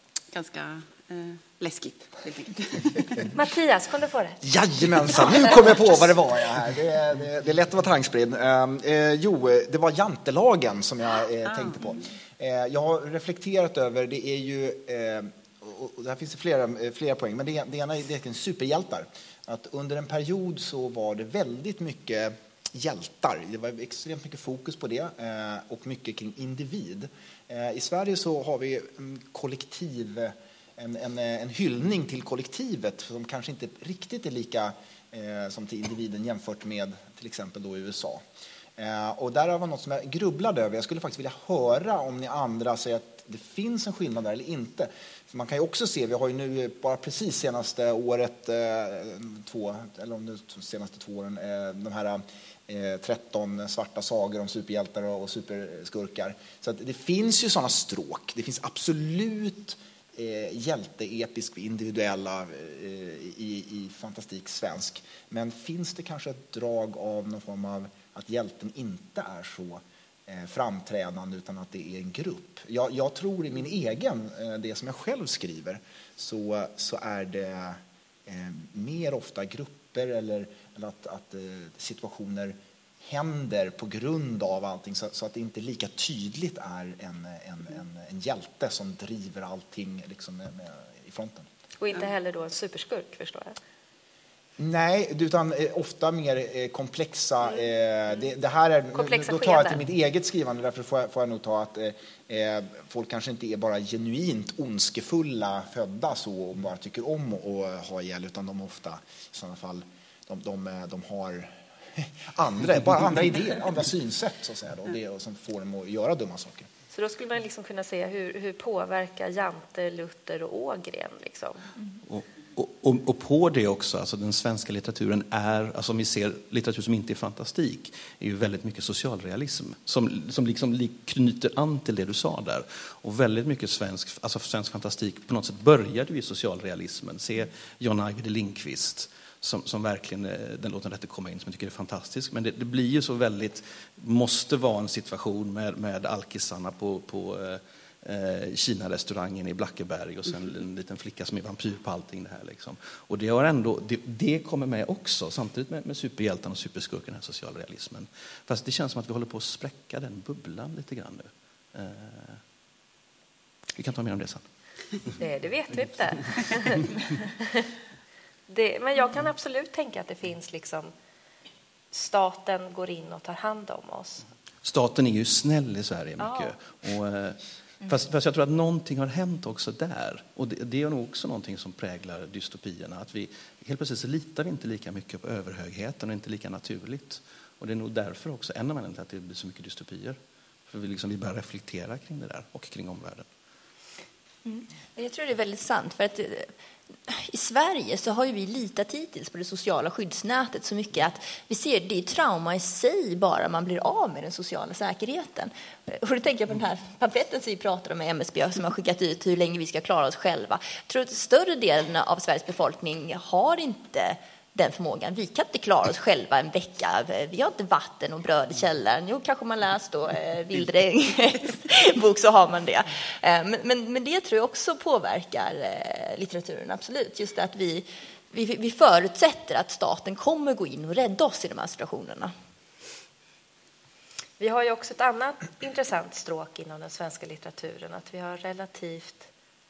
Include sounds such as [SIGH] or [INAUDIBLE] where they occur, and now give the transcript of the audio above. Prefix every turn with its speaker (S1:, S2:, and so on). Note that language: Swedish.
S1: Ganska läskigt, helt enkelt. [LAUGHS]
S2: Mattias, kom du på det?
S3: Jajamensan, nu kom jag på vad det var jag här. Det, är- det, det är lätt att vara tankspridd. Ehm, eh, jo, det var jantelagen som jag eh, tänkte på. Eh, jag har reflekterat över, det är ju, eh, och, och där finns det flera, eh, flera poäng, men det, det ena är det är superhjältar. Att under en period så var det väldigt mycket hjältar. Det var extremt mycket fokus på det eh, och mycket kring individ. Eh, I Sverige så har vi en kollektiv en, en, eh, en hyllning till kollektivet som kanske inte riktigt är lika eh, som till individen jämfört med till exempel då USA. Eh, och där var något som jag grubblade över. Jag skulle faktiskt vilja höra om ni andra säger att det finns en skillnad där eller inte. För man kan ju också se, vi har ju nu bara precis senaste året, eh, två, eller om det de senaste två åren, eh, de här eh, 13 svarta sagor om superhjältar och, superskurkar. Så att det finns ju sådana stråk. Det finns absolut eh, hjälteepisk, individuella eh, i, i fantastik svensk. Men finns det kanske ett drag av någon form av att hjälten inte är så eh, framträdande utan att det är en grupp? Jag, jag tror i min egen, eh, det som jag själv skriver, så, så är det eh, mer ofta grupper eller, eller att, att eh, situationer händer på grund av allting så, så att det inte lika tydligt är en, en, en, en hjälte som driver allting liksom med, med, i fronten.
S2: Och inte heller då en superskurk, förstår jag.
S3: Nej, utan eh, ofta mer eh, komplexa... Eh, det, det här är,
S2: Komplexa
S3: då tar jag till mitt eget skrivande, därför får jag, får jag nog ta att eh, folk kanske inte är bara genuint ondskefulla födda så och bara tycker om att ha ihjäl, utan de ofta i sådana fall, de, de, de har [LAUGHS] andra, bara andra idéer, andra synsätt så att säga, då, det som får dem att göra dumma saker.
S2: Så då skulle man liksom kunna se hur, hur påverkar Jante, Luther och Ågren? Liksom?
S4: Och, och, och, och på det också, alltså den svenska litteraturen är, alltså om vi ser litteratur som inte är fantastik, är ju väldigt mycket socialrealism som, som liksom li- knyter an till det du sa där. Och väldigt mycket svensk, alltså svensk fantastik på något sätt började ju i socialrealismen. Se John Ajvide Lindqvist som, som verkligen, eh, den låten rätt att komma in, som jag tycker är fantastisk. Men det, det blir ju så väldigt, måste vara en situation med, med alkisarna på, på eh, eh, Kina-restaurangen i Blackeberg och sen en liten flicka som är vampyr på allting det här. Liksom. Och det, har ändå, det, det kommer med också, samtidigt med, med superhjältarna och superskurken, den här socialrealismen. Fast det känns som att vi håller på att spräcka den bubblan lite grann nu. Eh, vi kan ta mer om det sen.
S2: Det, det vet vi inte. [LAUGHS] det, men jag kan absolut tänka att det finns liksom staten går in och tar hand om oss.
S4: Staten är ju snäll i Sverige
S2: Ja.
S4: mycket. Och, eh, fast, fast jag tror att någonting har hänt också där. Och det, det är nog också någonting som präglar dystopierna. Att vi, helt plötsligt så litar vi inte lika mycket på överhögheten och inte lika naturligt. Och det är nog därför också en av anledningarna till att det blir så mycket dystopier. För vi, liksom, vi börjar reflektera kring det där och kring omvärlden.
S5: Jag tror det är väldigt sant. För att eh, i Sverige så har ju vi litat hittills på det sociala skyddsnätet så mycket att vi ser det är trauma i sig bara man blir av med den sociala säkerheten. Och då tänker jag på den här pamfletten som vi pratar om med MSB som har skickat ut hur länge vi ska klara oss själva. Jag tror att större delen av Sveriges befolkning har inte den förmågan. Vi kan inte klara oss själva en vecka. Vi har inte vatten och bröd i källaren. Jo, kanske man läst då eh, [LAUGHS] bok så har man det. Eh, men, men, men det tror jag också påverkar eh, litteraturen, absolut. Just att vi, vi, vi förutsätter att staten kommer gå in och rädda oss i de här situationerna.
S2: Vi har ju också ett annat intressant stråk inom den svenska litteraturen, att vi har relativt